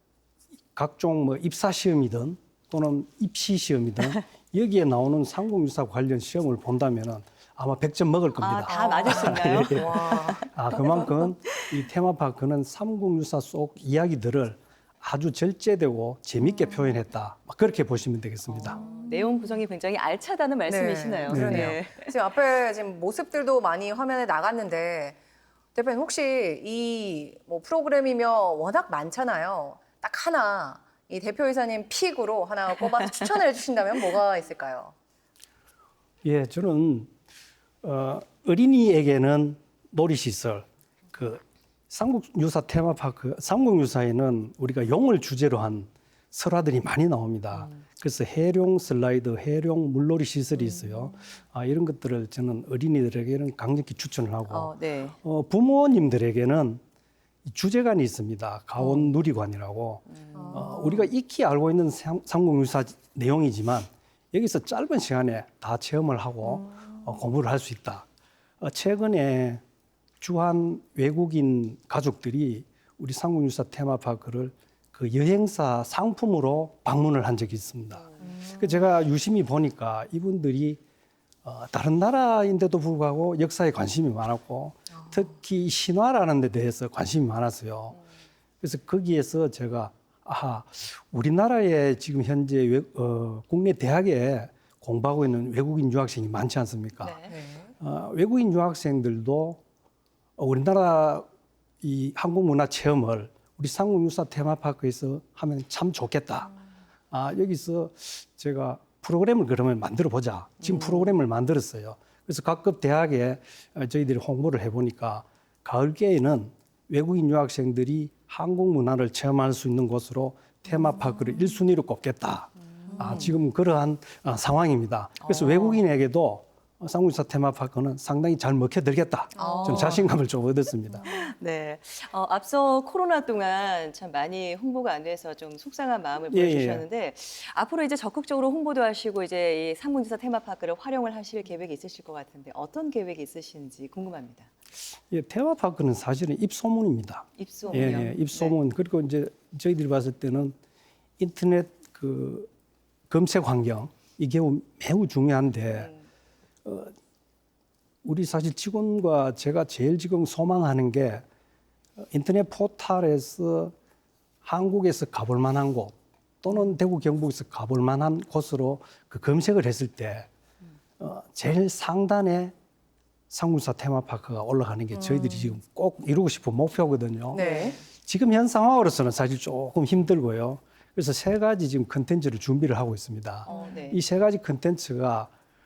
각종 뭐 입사 시험이든 또는 입시 시험이든 여기에 나오는 삼국유사 관련 시험을 본다면은 아마 100점 먹을 아, 겁니다. 다 맞을 수 있나요? 예. 와. 아, 그만큼 이 테마파크는 삼국유사 속 이야기들을 아주 절제되고 재밌게 표현했다. 막 그렇게 보시면 되겠습니다. 내용 구성이 굉장히 알차다는 말씀이시네요. 네, 그러네요. 지금 앞에 지금 모습들도 많이 화면에 나갔는데 대표님 혹시 이 뭐 프로그램이며 워낙 많잖아요. 딱 하나 이 대표이사님 픽으로 하나 꼽아서 추천을 해주신다면 뭐가 있을까요? 예, 저는 어, 어린이에게는 놀이시설, 그 삼국유사 테마파크, 삼국유사에는 우리가 용을 주제로 한 설화들이 많이 나옵니다. 그래서 해룡 슬라이드, 해룡 물놀이 시설이 있어요. 아, 이런 것들을 저는 어린이들에게는 강력히 추천을 하고 어, 네. 어, 부모님들에게는 이 주제관이 있습니다. 가온 누리관이라고. 어, 우리가 익히 알고 있는 삼- 삼국유사 내용이지만 여기서 짧은 시간에 다 체험을 하고 어, 공부를 할 수 있다. 어, 최근에 주한 외국인 가족들이 우리 삼국유사 테마파크를 그 여행사 상품으로 방문을 한 적이 있습니다. 그 제가 유심히 보니까 이분들이 어, 다른 나라인데도 불구하고 역사에 관심이 많았고 특히 신화라는 데 대해서 관심이 많았어요. 그래서 거기에서 제가 아하 우리나라에 지금 현재 외, 어, 국내 대학에 공부하고 있는 외국인 유학생이 많지 않습니까? 네. 네. 어, 외국인 유학생들도 우리나라 이 한국 문화 체험을 우리 상국유사 테마파크에서 하면 참 좋겠다. 아, 여기서 제가 프로그램을 그러면 만들어 보자. 지금 프로그램을 만들었어요. 그래서 각급 대학에 어, 저희들이 홍보를 해보니까 가을께에는 외국인 유학생들이 한국 문화를 체험할 수 있는 곳으로 테마파크를 일순위로 꼽겠다. 아, 지금 그러한 어, 상황입니다. 그래서 외국인에게도 쌍문사 테마파크는 상당히 잘 먹혀들겠다. 좀 자신감을 좀 얻었습니다. 네. 어, 앞서 코로나 동안 참 많이 홍보가 안 돼서 좀 속상한 마음을 예, 예. 보여주셨는데 앞으로 이제 적극적으로 홍보도 하시고 이제 이 상문지사 테마파크를 활용을 하실 계획이 있으실 것 같은데 어떤 계획이 있으신지 궁금합니다. 예, 테마파크는 사실은 입소문입니다. 입소문요. 예, 예, 입소문. 그리고 이제 저희들이 봤을 때는 인터넷 그 검색 환경 이게 매우 중요한데 어, 우리 사실 직원과 제가 제일 지금 소망하는 게 어, 인터넷 포털에서 한국에서 가볼 만한 곳 또는 대구 경북에서 가볼 만한 곳으로 그 검색을 했을 때 어, 제일 상단에 상문사 테마파크가 올라가는 게 저희들이 지금 꼭 이루고 싶은 목표거든요. 네. 지금 현 상황으로서는 사실 조금 힘들고요. 그래서 세 가지 지금 컨텐츠를 준비를 하고 있습니다. 어, 네. 이 세 가지 컨텐츠가